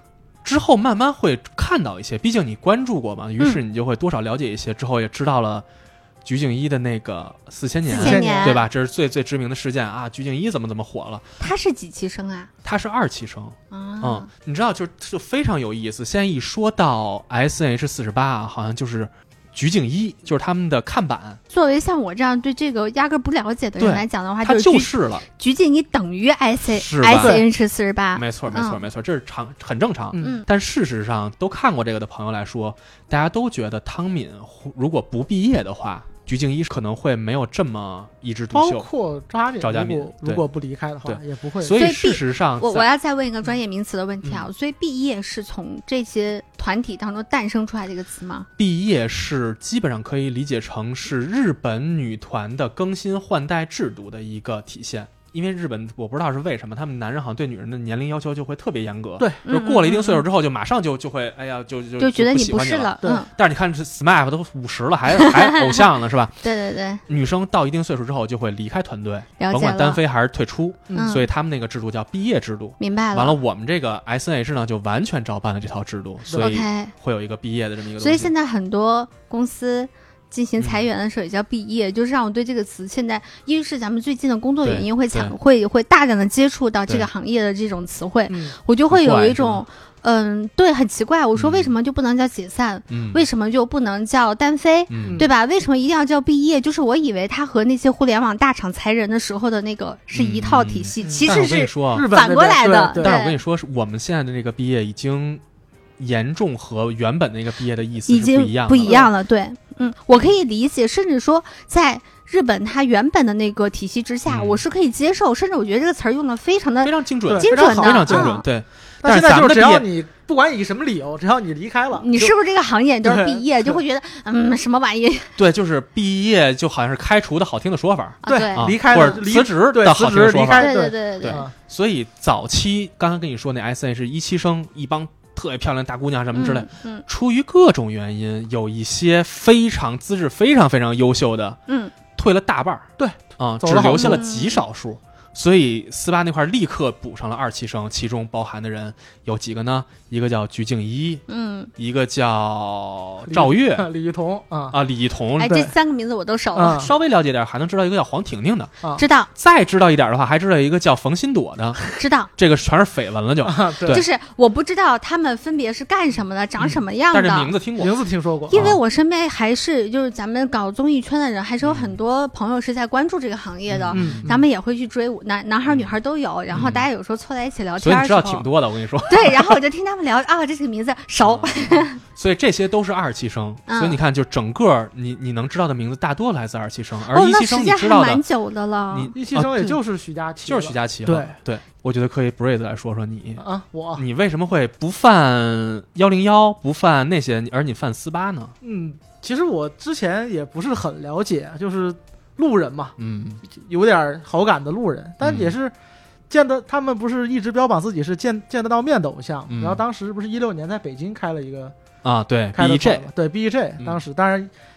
之后慢慢会看到一些，毕竟你关注过嘛，于是你就会多少了解一些。之后也知道了鞠婧祎的那个四千年，四千年对吧？这是最最知名的事件啊！鞠婧祎怎么怎么火了？他是几期生啊？她是二期生，嗯啊，，你知道，就是就非常有意思。现在一说到 S N H 四十八啊，好像就是鞠婧祎，就是他们的看板，作为像我这样对这个压根儿不了解的人对来讲的话，她就就是是了，鞠婧祎等于 I C 是 I 吧 C H 四十八，没错，没错，嗯没错，这是常很正常。嗯但事实上，都看过这个的朋友来说，大家都觉得汤敏如果不毕业的话，鞠婧祎可能会没有这么一枝独包秀。括扎敏，赵佳敏如果对如果不离开的话，对也不会。所所以以事毕实上，我我在要再问一个专业名词的问题啊，嗯所以毕业是从这些团体当中诞生出来的一个词吗？毕业是基本上可以理解成是日本女团的更新换代制度的一个体现。因为日本我不知道是为什么，他们男人好像对女人的年龄要求就会特别严格，对，就过了一定岁数嗯，之后就马上就就会哎呀就就嗯嗯就觉得不你喜欢是你了。了，对嗯，但是你看这 SMAP 都五十了，还还偶像呢是吧？对对对，女生到一定岁数之后就会离开团队，了甭解管单了，飞还是退出，嗯，所以他们那个制度叫毕业制度。明白完了，我们这个 S N H 呢就完全照搬了这套制度，所以 OK，会有一个毕业的这么一个东西。所以现在很多公司进行裁员的时候也叫毕业，就是让我对这个词现在，一是咱们最近的工作原因会对产对会会大量的接触到这对个行业的这种词汇，嗯，我就会很有怪一种，嗯，对，很奇怪，我说嗯为什么就不能叫解散？嗯，为什么就不能叫单飞？嗯对吧？为什么一定要叫毕业？就是我以为它和那些互联网大厂裁人的时候的那个是一套体系，嗯其但实是我跟你是说啊，日本反过那来边的对但对是我跟你说，是我们现在的这个毕业已经严重和原本那个毕业的意思已是经不一样的不一样了。对，嗯，我可以理解，甚至说在日本它原本的那个体系之下，嗯我是可以接受，甚至我觉得这个词儿用的非常的非常精准，对精准的，常非常精准嗯。对，但但是现在咱就们的是只毕要业，你不管以什么理由，只要你离开了，你就是不是这个行业你就是对毕业就会觉得嗯什么玩意对，就是毕业就好像是开除的好听的说法，啊？对啊离开或了者离辞职对的辞好听的职说离法。开对对对对对啊所以早期刚刚跟你说那 S H 一期生一帮特别漂亮大姑娘什么之类，，嗯出于各种原因，有一些非常资质非常非常优秀的嗯退了大半儿，对啊、走只了嗯好留下多了极少数。所以四八那块儿立刻补上了二期生，其中包含的人有几个呢？一个叫鞠婧祎，嗯一个叫李赵月李雨桐啊啊，李嗯，一桐哎，。这三个名字我都熟了，啊稍微了解点儿，还能知道一个叫黄婷婷的。知道再知道一点儿的话，还知道一个叫冯新朵的。知道。这个全是绯闻了哦就，啊，对就，是我不知道他们分别是干什么的，长什么样嗯但的。是名字听过。名字听说过，因为啊我身边还是就是咱们搞综艺圈的人，还是有很多朋友是在关注这个行业的，嗯咱们也会去追。我男男孩儿女孩儿都有，然后嗯大家有时候凑在一起聊天所以儿的你知时候，道挺多的，我跟你说。对，然后我就听他们聊啊，这个名字熟，嗯所以这些都是二期生，嗯所以你看，就整个你你能知道的名字大多来自二期生，而哦，一那期时生你间知还道的蛮久的了。你一期生啊哦也对就是徐佳琪了，就是徐佳琪对了。对，我觉得可以 Breeze 来说说你，啊，我你为什么会不犯幺零幺，不犯那些，而你犯四八呢？嗯，其实我之前也不是很了解，就是路人嘛，嗯有点好感的路人，但嗯也是见得他们不是一直标榜自己是见见得到面的偶像，嗯然后当时不是一六年在北京开了一个啊，对开了，BJ 团嘛对 BEG，嗯当时当然